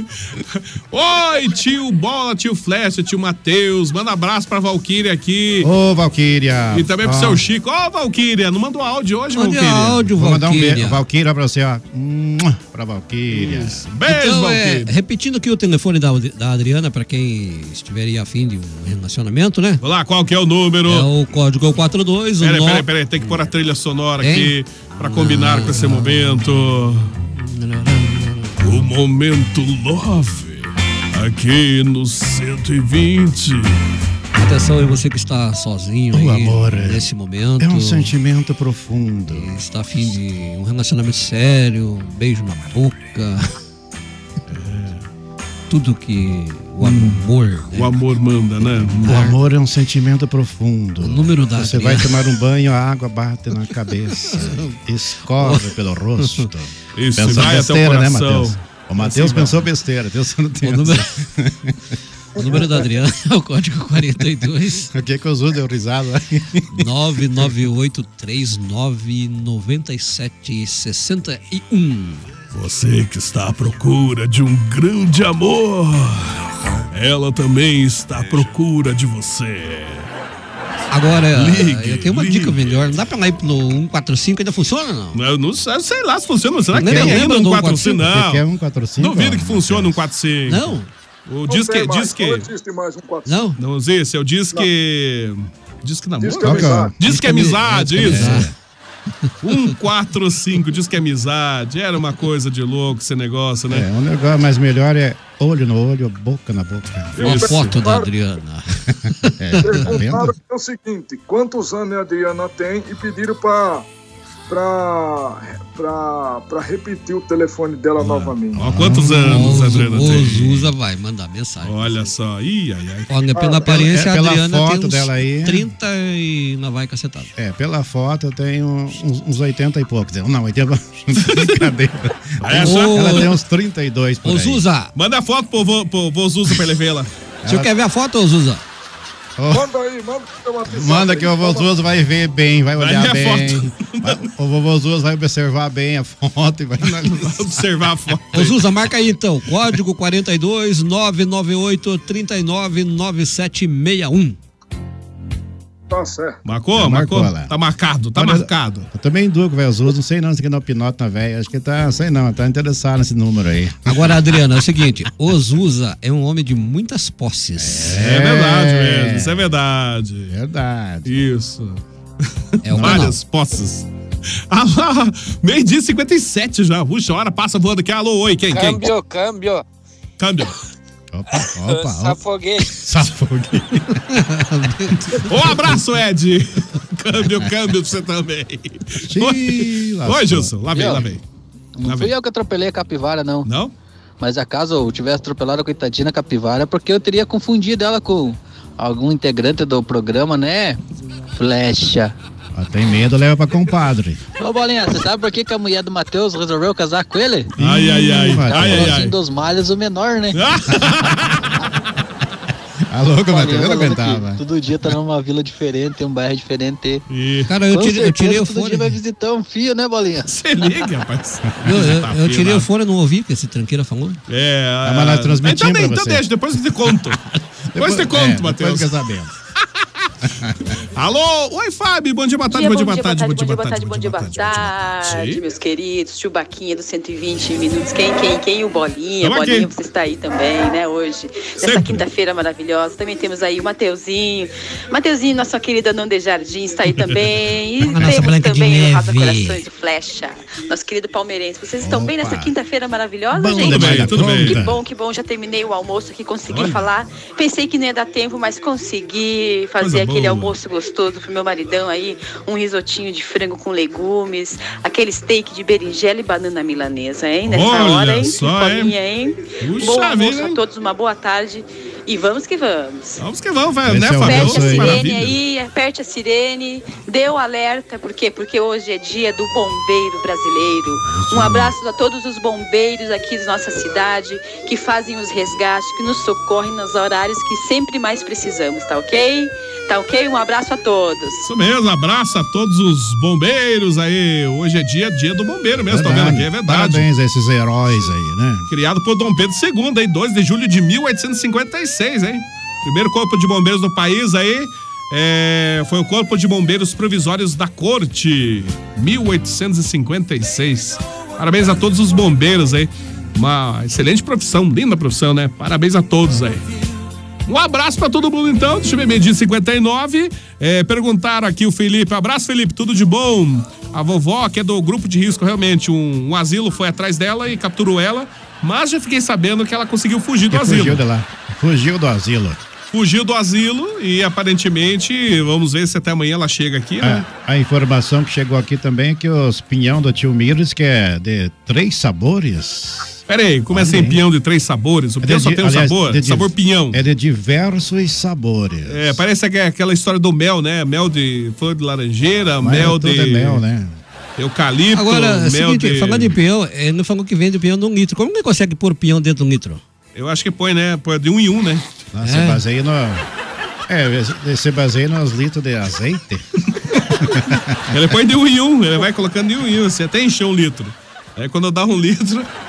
Oi, tio Bola, tio Flash, tio Matheus. Manda abraço pra Valkyria aqui. Ô, Valquíria. E também pro Ó, seu Chico. Ó, Valkyria, não mandou áudio hoje, Manda Valkyria? áudio, Vou mandar um Valquíria. beijo. Valquíria pra você, ó. Mua, Pra Valquíria. Beijo, então, é, Valquíria. repetindo aqui o telefone da, da Adriana, pra quem estiver aí afim de um relacionamento, né? Vamos lá, qual que é o número? É o código é o 42, o Peraí, nó- peraí, peraí. Tem que pôr a trilha sonora Tem? aqui pra combinar com esse momento. O momento love. Aqui no 120. Atenção aí você que está sozinho O aí, amor é- nesse momento. É um sentimento profundo. Está afim de um relacionamento sério, um beijo na boca. É. Tudo que o amor. né? O amor manda, né? Hum. O amor é um sentimento profundo. O número da Você vai Adriana. tomar um banho, a água bate na cabeça, escorre pelo rosto. Isso, Pensou vai até o besteira, né, coração. Matheus? O Matheus Assim vai. pensou besteira, Deus não tem. O número- O número da Adriana é o código 42 O é que que eu uso? Deu risada. 998399761. Você que está à procura de um grande amor, ela também está à procura de você. Agora, Ligue, eu tenho uma dica melhor. Não dá pra lá ir no 145, ainda funciona não? Eu não sei, sei lá se funciona, será que Nem tem lembra ainda um do 45? 145? Não. Você quer é? um 45? Duvido que funcione um 45. Não? O diz Não tem que, mais, diz que, Não existe mais um 400. Não? não existe, é o diz que, diz que namoro. Diz que é amizade. Diz que é amizade, isso. 145, diz que é amizade. Era uma coisa de louco esse negócio, né? É, um negócio mais melhor é olho no olho, boca na boca. Uma foto da Adriana. É, tá Perguntaram vendo? é o seguinte, quantos anos a Adriana tem e pediram pra, pra, pra, pra repetir o telefone dela novamente. Ah. Ó, é? quantos anos, Os- Adriana? os tem? usa vai mandar mensagem. Olha só. Ih, ai, ai. Ah, Olha, é, pela aparência, a Adriana tem uns dela aí. 30 e lá vai cacetada. É, pela foto eu tenho uns, uns 80 e poucos. Não, 80. Brincadeira. Olha só. Ela tem uns 32 por aí. Ah, Manda a foto pro, vô- pro, pro Zuza pra ele ver lá. O senhor quer ver a foto, Zuza? Manda aí, manda teu WhatsApp Manda aí, que o vovô manda- Zuzo vai ver bem, vai Vai olhar ver a bem. Vai- O vovô Zuzo vai observar bem a foto e vai analisar. observar a foto. Ô Zuza, marca aí então. Código 42 998 39 9761. Tá certo. Marcou? Já marcou? marcou? Tá marcado, tá Olha- marcado. Eu também dou com o velho Zuzo, não sei não, se quer dar um pinote na velha. Acho que tá, sei não, tá interessado nesse número aí. Agora, Adriana, é o seguinte: o Zuza é um homem de muitas posses. É, verdade mesmo, isso é verdade. Verdade. Isso. um É o Várias posses. Ah, lá, meio dia e 57 já. Puxa, a hora passa voando aqui. Alô, oi, quem, quem? Câmbio, câmbio. Câmbio. Opa, Safoguete. Safoguete. Um abraço, Ed. Câmbio, câmbio pra você também. Oi, lascou. Oi, Gilson. Lá vem, Viu? lá vem. Não fui eu que atropelei a capivara, não. Tá Não? Mas acaso eu tivesse atropelado a coitadinha da capivara, é porque eu teria confundido ela com algum integrante do programa, né? Flecha. Ó, tem medo, leva pra compadre. Ô Bolinha, você sabe por que, que a mulher do Matheus resolveu casar com ele? Ai, ai, ai. Ela Ai, falou ai, assim, ai. dos malhos o menor, né? Tá louco, Bolinha Matheus? Eu não falando que aguentava. Todo dia tá numa vila diferente, tem um bairro diferente. Cara, eu Com tirei- eu tirei certeza o Todo dia fone. vai visitar um fio, né, Bolinha? Se liga, rapaz. Eu, eu- tá eu tirei o f. fone e não ouvi, que esse tranqueira falou. tá É, Ah, mas nós ah, transmitimos Então, pra nem- então você. deixa, depois eu te conto. depois eu te é, conto, depois Matheus. fica sabendo. Alô, oi, Fábio. Bom dia, boa tarde, bom dia, boa tarde, bom dia, boa tarde. bom dia, boa tarde, meus queridos. Chubaquinha dos 120 minutos. Quem, quem, quem? O Bolinha. Tamo Bolinha, aqui. você está aí também, né, hoje. Nessa quinta-feira maravilhosa. Também temos aí o Mateuzinho. Mateuzinho, nossa querida Nanda Jardim, está aí também. E A nossa temos Branca de também o Neve. Rafa Corações de Flecha. Nosso querido palmeirense. Vocês estão bem Opa. nessa quinta-feira maravilhosa, Bom gente? demais da que conta. bom, que bom. Já terminei o almoço aqui, consegui Olha. falar. Pensei que não ia dar tempo, mas consegui fazer Coisa aquele boa. almoço almoço gostoso pro meu maridão aí, um risotinho de frango com legumes, aquele steak de berinjela e banana milanesa, hein? Nessa Olha hora, hein? só, hein? Colinha, hein? Puxa Bom almoço vida, a hein? todos, uma boa tarde e vamos que vamos. Vamos que vamos, vai, né, Aperte Fábio? a Ô, sirene maravilha. aí, aperte a sirene, dê o alerta, por quê? Porque hoje é dia do bombeiro brasileiro. Um abraço a todos os bombeiros aqui de nossa cidade, que fazem os resgates, que nos socorrem nos horários que sempre mais precisamos, tá ok? Tá ok? Um abraço a todos. Isso mesmo, abraço a todos os bombeiros aí. Hoje é dia, dia do bombeiro mesmo, tá vendo aqui? É verdade. Parabéns a esses heróis aí, né? Criado por Dom Pedro II, aí, 2 de julho de 1856, hein? Primeiro corpo de bombeiros do país aí. é, foi o Corpo de Bombeiros Provisórios da Corte, 1856. Parabéns a todos os bombeiros aí. Uma excelente profissão, linda profissão, né? Parabéns a todos aí. Um abraço pra todo mundo então, deixa eu ver, medir 59. É, perguntaram aqui o Felipe, abraço Felipe, tudo de bom? A vovó, que é do grupo de risco, realmente, um, um asilo foi atrás dela e capturou ela, mas já fiquei sabendo que ela conseguiu fugir do Porque asilo. Fugiu de lá. Fugiu do asilo. Fugiu do asilo e aparentemente, vamos ver se até amanhã ela chega aqui, né? É, A informação que chegou aqui também é que os pinhão do tio Mires, que é de três sabores. Peraí, como é sem pinhão de três sabores? O É pinhão só tem um sabor? sabor pinhão. É de diversos sabores. É, parece que é aquela história do mel, né? Mel de flor de laranjeira, Mas mel tudo de. é mel, né? Eucalipto, Agora, é mel o seguinte, de. falando de peão, ele não falou que vende peão num litro. Como que consegue pôr peão dentro de um litro? Eu acho que põe, né? Põe de um em um, né? Ah, Se baseia no. É, se baseia nos litros de azeite. Ele põe de um em um, ele vai colocando de um em um, você até encher um litro. Aí quando dá um litro,